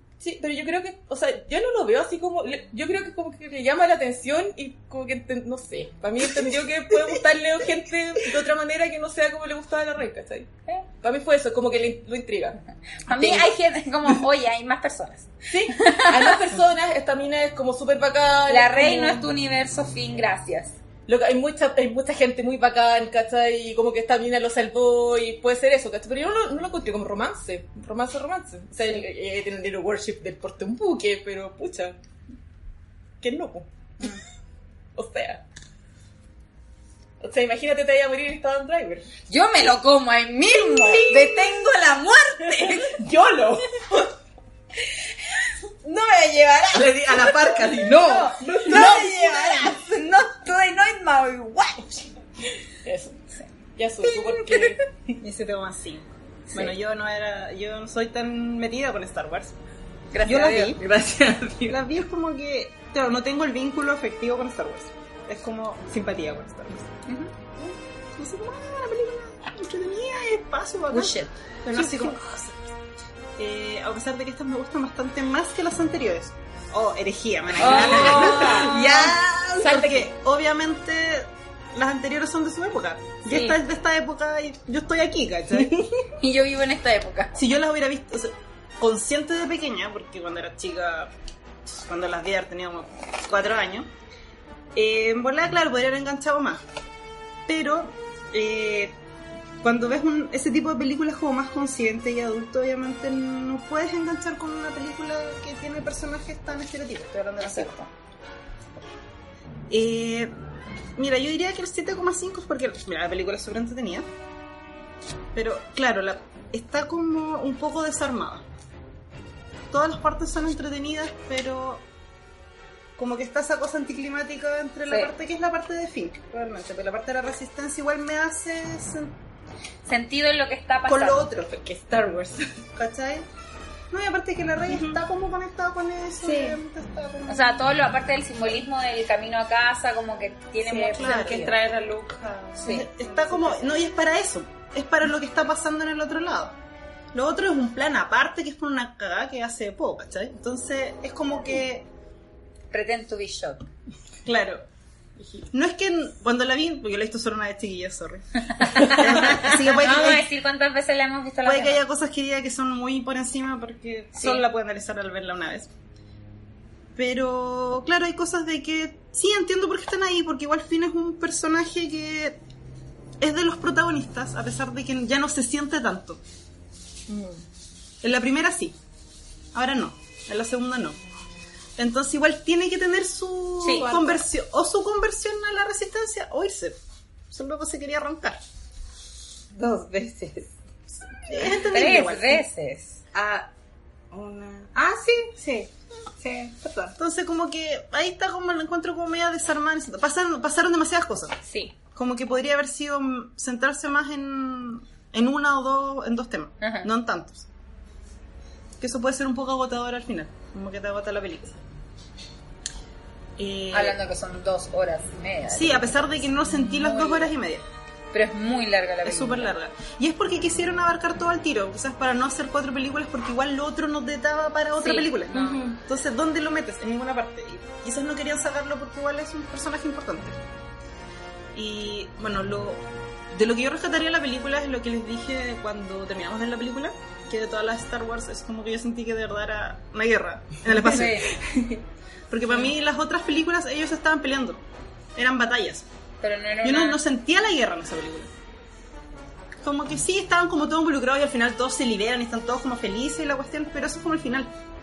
Sí, pero yo creo que, o sea, yo no lo veo así como, le- yo creo que como que le llama la atención y como que, enten- no sé, para mí entendió que puede gustarle a gente de otra manera que no sea como le gustaba a la reina, ¿cachai? ¿Eh? Para mí fue eso, como que le- lo intriga. A mí hay gente como, oye, hay más personas. Sí, hay más personas, esta mina es como súper bacán. La es rey como- no es tu universo, fin, gracias. Lo que- hay mucha, hay mucha gente muy bacán, ¿cachai? Y como que esta mina lo salvó y puede ser eso, ¿cachai? Pero yo no lo, no lo encontré como romance, romance, romance. O sea, el- eh, tiene un little worship del porte un buque, pero pucha, qué loco. o sea, o sea, imagínate te vaya a morir en Adam Driver. Yo me lo como ahí mismo. Detengo la muerte. ¡YOLO! No me llevarás. Le di a la parca, di no. No, me llevarás. No estoy, no es my watch. Eso. Ya supo porque... 17,5. Bueno, yo no era. Yo no soy tan metida con Star Wars. Gracias. Yo a las Dios. vi. Gracias. Las vi es como que. Claro, no tengo el vínculo afectivo con Star Wars. Es como simpatía con Star Wars. No sé cómo ah, la película entretenida y espacio bacán. Good shit. Pero no así como. ah, sí. Eh, a pesar de que estas me gustan bastante más que las anteriores. Oh, herejía, man. Ah. ya. Porque obviamente las anteriores son de su época. Y Sí. esta es de esta época y yo estoy aquí, ¿cachai? Y yo vivo en esta época. si yo las hubiera visto, o sea, consciente de pequeña, porque cuando era chica, cuando las vi haber tenido como cuatro años, eh, en volada, claro, podría haber enganchado más. Pero eh, cuando ves un- ese tipo de películas como más consciente y adulto, obviamente no puedes enganchar con una película que tiene personajes tan estereotipos. Estoy hablando de la serie. Eh, mira, yo diría que el 7,5 es porque mira, la película es súper entretenida. Pero claro, la- está como un poco desarmada. Todas las partes son entretenidas, pero como que está esa cosa anticlimática entre la Sí. parte que es la parte de Fink, realmente. Pero la parte de la resistencia igual me hace sen- Sentido en lo que está con lo pasando. otro, Que Star Wars. ¿cachai? No, y aparte que la rey está como conectada con eso. Sí. obviamente está como- O sea, todo lo aparte del simbolismo del camino a casa, como que tiene Sí, mucho claro. sentido. Que traer a Luca. Sí. Está como, no, y es para eso, es para lo que está pasando en el otro lado. Lo otro es un plan aparte que es por una cagada que hace poco, ¿cachai? Entonces es como que, Pretend to be shocked. claro, no es que n- cuando la vi, porque la he visto solo una vez chiquilla, sorry. Así que puede, no vamos a que, decir cuántas veces la hemos visto a la puede que misma. haya cosas que diga que son muy por encima porque Sí. solo la puedo analizar al verla una vez. Pero claro, hay cosas de que sí entiendo por qué están ahí, porque igual Finn es un personaje que es de los protagonistas, a pesar de que ya no se siente tanto. Mm. En la primera sí, ahora no, en la segunda no. Entonces igual tiene que tener su Sí. conversión, o su conversión a la resistencia, o irse. Solo que se quería arrancar. dos veces. Es entendible Tres igual. veces. Ah, una. Ah, sí, sí. Sí, perdón. Entonces como que ahí está como el encuentro como media desarmada. Pasaron, pasaron demasiadas cosas. Sí. Como que podría haber sido mm, centrarse más en, en una o dos, en dos temas, Ajá. no en tantos. Que eso puede ser un poco agotador al final, como que te agota la película. Eh, Hablando que son dos horas y media. sí, a pesar de que no sentí las Muy- dos horas y media. Pero es muy larga la película. Es súper larga. Y es porque quisieron abarcar todo al tiro, quizás para no hacer cuatro películas, porque igual lo otro no te daba para otra Sí, película. no. Entonces, ¿dónde lo metes? En ninguna parte. Y quizás no querían sacarlo porque igual es un personaje importante. Y bueno, lo, de lo que yo rescataría de la película es lo que les dije cuando terminamos de ver la película, que de todas las Star Wars es como que yo sentí que de verdad era una guerra en el espacio. Porque para mí las otras películas ellos estaban peleando, eran batallas. Pero no era Yo no, una- no sentía la guerra en esa película. Como que sí, estaban como todos involucrados y al final todos se liberan y están todos como felices y la cuestión, pero eso es como el final.